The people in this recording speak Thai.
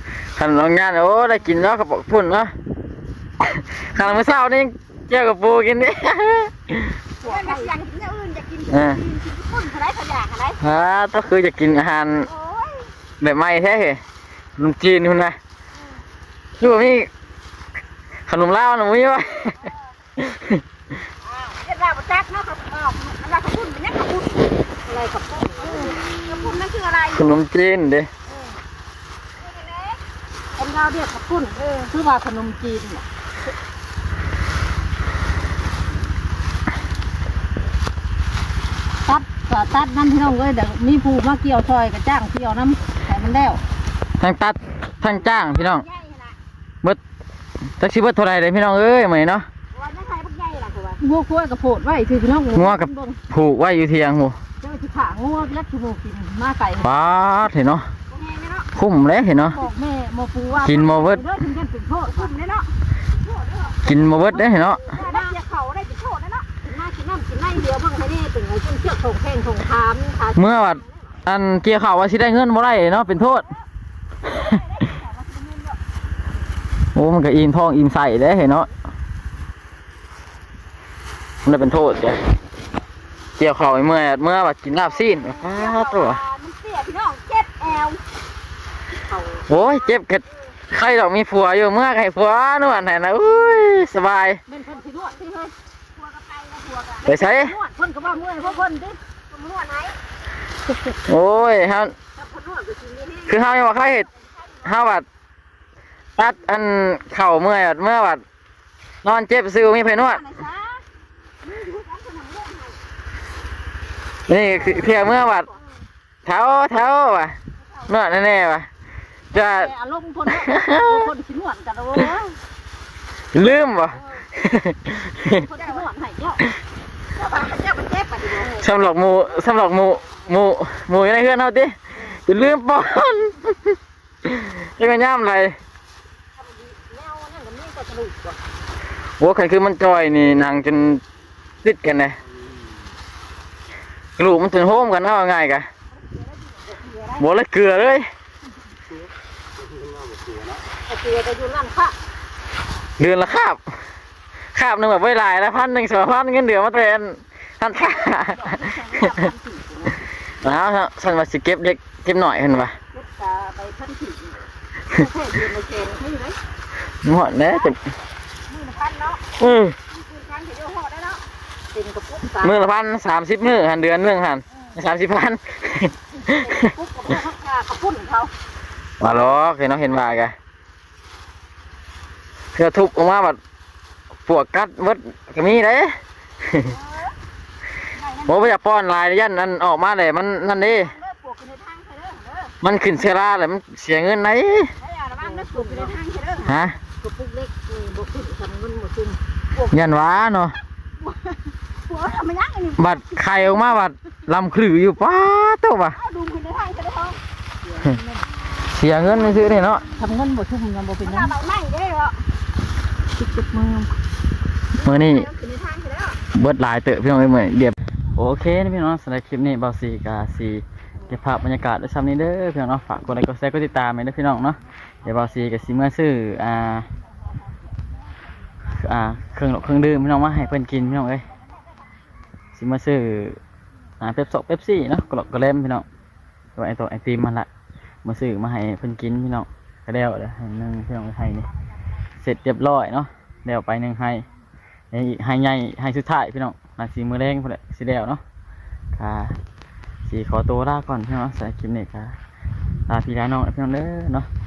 ขันลองงานโอ้ได้กินแล้วกระป๋องพุ่นเนาะขันมื้อเช้านี่เจ้ากับปูกินดิเพื่อนมาอยากกินอย่างอื่นอยากกินเออ กินพุ่นเขาได้เขาอยากอะไร ฮะก็คือจะกินอาหาร โอ้ย แบบใหม่แท้เหรอขนมจีนคุณนะคือว่ามีขนมลาวหนูมีวะเรียกว่าบ่จักเนาะครับอ้าวอันนั้นเขาพุ่นเป็นยังเขาพุ่นอะไรกับปุ้นเขาพุ่นนั่นคืออะไรขนมจีนเด้คนเราเรียกกับปุ้นเออคือว่าขนมจีนน่ะตัดก็ตัดนั่นพี่น้องเอ้ยเดี๋ยวมีผู้มาเกี่ยวซอยกับจ้างเกี่ยวน้ำให้ มันแล้วทั้งตัดทั้งจ้างพี่น้อง ใหญ่นะเบิดจักสิเบิดเท่าไหรเลยพี่น้องเอ้ยมื้อนี้เนาะ วันนั้นใครพวกใหญ่ล่ะคือว่างัวกล้วยกับโผดไว้คือพี่น้องงัวกับ เบิ่งผูกไว้อยู่เที่ยงหูเจ้าที่ขางัวยักษ์ขี้หมูกินมาไก่ป้าดเห็นเนาะพวกใหญ่เนาะคุ้มเลยเห็นเนาะ บอกแม่หมอปูว่ากิกินบ่เบิด เด้อถึงจะเป็นโทษพุ่นเนาะกินมาเบิดได้เห็นเนาะได้เสียเขาได้จิโทษเนาะกินมากินน้ำกินไล่เดียวเพิ่งให้นี่เป็นไงจนเชือกถงแข้งถงคามขาเมื่อวัด อันเกี่ยวข่าวว่าสิได้เงินบ่ได้เนาะเป็นโทษ โอ้มันก็อิ่มท้องอิ่มใส่ได้เห็นเนาะมันได้เป็นโทษเด้เกี่ยวข่าวไอ้เมื่อเมื่อว่ากินลาบซีนป้าดตัวมันเสียพี่น้องเจ็บแอวโอ้ยเจ็บกะใครดอกมีผัวอยู่เมื่อไห้ผัวนวดให้นะอุ้ยสบายเป็นคนที่นวดที่เฮ้ยพัวกับไปนะพัวกับไปใช้นวดคนก็ว่าเมื่อยเพราะคนที่ผมนวดไหน โอ้ยฮะถ้าคนนวดก็กินนี่คือเฮายังว่าใครเห็ดเฮาบัดตัดอันเข่าเมื่อยบัดเมื่อบัดนอนเจ็บซิวมีไผนวดไหนซะนี่อยู่กันขนมเรื่องไหนนี่คือเพียเมื่อบัดเท้าเท้าว่ะนวดแน่ๆว่ะจะแต่อารมณ์คนคนที่นวดกันโอ้ยลืมบ่คนที่นวดให้เนาะเจ้าบ้านเจ้ามันเจ็บปะดิโว้สำหรับหมูสำหรับหมูหมูหมูอยู่ในเพื่อนเฮาติจะลืมปอนจะกันย่ำไรแนวนั่นก็มีก็กระดูกว่ะโอ้คันคือมันจอยนี่นางจนติดกันเลยกระดูกมันจนโฮมกันเอาง่ายกะบอกเลยเกลือเลยไอ้เกลือจะอยู่นั่นค่ะเดือนละคาบ คาบหนึ่งแบบไว้หลายละพันหนึ่งสองพันเงินเดือนมาเป็นท่านค่าแล้วครับฉันว่าสิเก็บเล็กเก็บหน่อยเห็นปะลูกตาไปพันถิ่นแค่ยืนในเกณฑ์ให้ไหมหมดแล้วจะมือละพันเนาะอือมือพันเดี๋ยวโหดได้เนาะเป็นกระปุกตามือละพันสามสิบมือหันเดือนเรื่องหันสามสิบพันปุ๊บกับพวกเขาขาเขาพุ่นเขาว่าล้อกเห็นน้องเห็นว่ากะเพื่อทุบออกมาแบบ ปวกกัดเวิดก็มีเด้โอ้ไม่อยากป้อนลายยันนั่นออกมาเลยมันนั่นดิเลิกปวกกันในทางไปเด้มันขึ้นเชราแล้วมันเสียเงินไหนได้อะระวังนะกลุ่มในทางเด้อฮะกระปุกเล็กนี่บ่ขึ้นทำเงินหมดจุ่มยันว้าเนาะหัวทำมันยังอันนี้บัดไข่ออกมาบัดลำคลืออยู่ป้าเตัวว่ะเอาดูขึ้นในทางเด้อเสียเงินไม่ซื้อเนี่ยเนาะทำเงินหมดจุ่มยังบ่เป็นมันยังเอาใบไม้ได้เหรอติดจุก มือมือนี่ขึ้นในทางเด้อเบิดหลายเตอะพี่น้องเอ้ยเหมือนเดียบโอเคนะพี่น้องสำหรับคลิปนี้เบาสีกาสีเก็บภาพบรรยากาศไว้ซ้ำนี้เด้อพี่น้องเนาะฝากกดไลค์กดแชร์กดติดตามไว้เด้อพี่น้องเนาะเดี๋ยวเบาสีกับสีเมื่อซื้ออ่าอ่าเครื่องเครื่องดื่มพี่น้องมาให้เพิ่อนกินพี่น้องเอ้ยสีเมื่อซื้ออ่าเป๊ปซอกเป๊ปซี่เนาะกรอกกระเลมพี่น้องตัวไอตัวไอติมมันละมาซื้อมาให้เพิ่อนกินพี่น้องก็แล้วเด้อให้หนึ่งพี่น้องให้นี่เสร็จเรียบร้อยเนาะเดี๋ยวไปหนึ่งให้ ให้ให้ใหญ่ให้สุดท้ายพี่น้องนาสีมือแรงพุ่นแหละสีแดงเนาะค่ะสีขอตัวลาก่อนพี่น้องสำหรับคลิปนี้ค่ะลาพี่ลาน้องพี่น้องเด้อเนาะ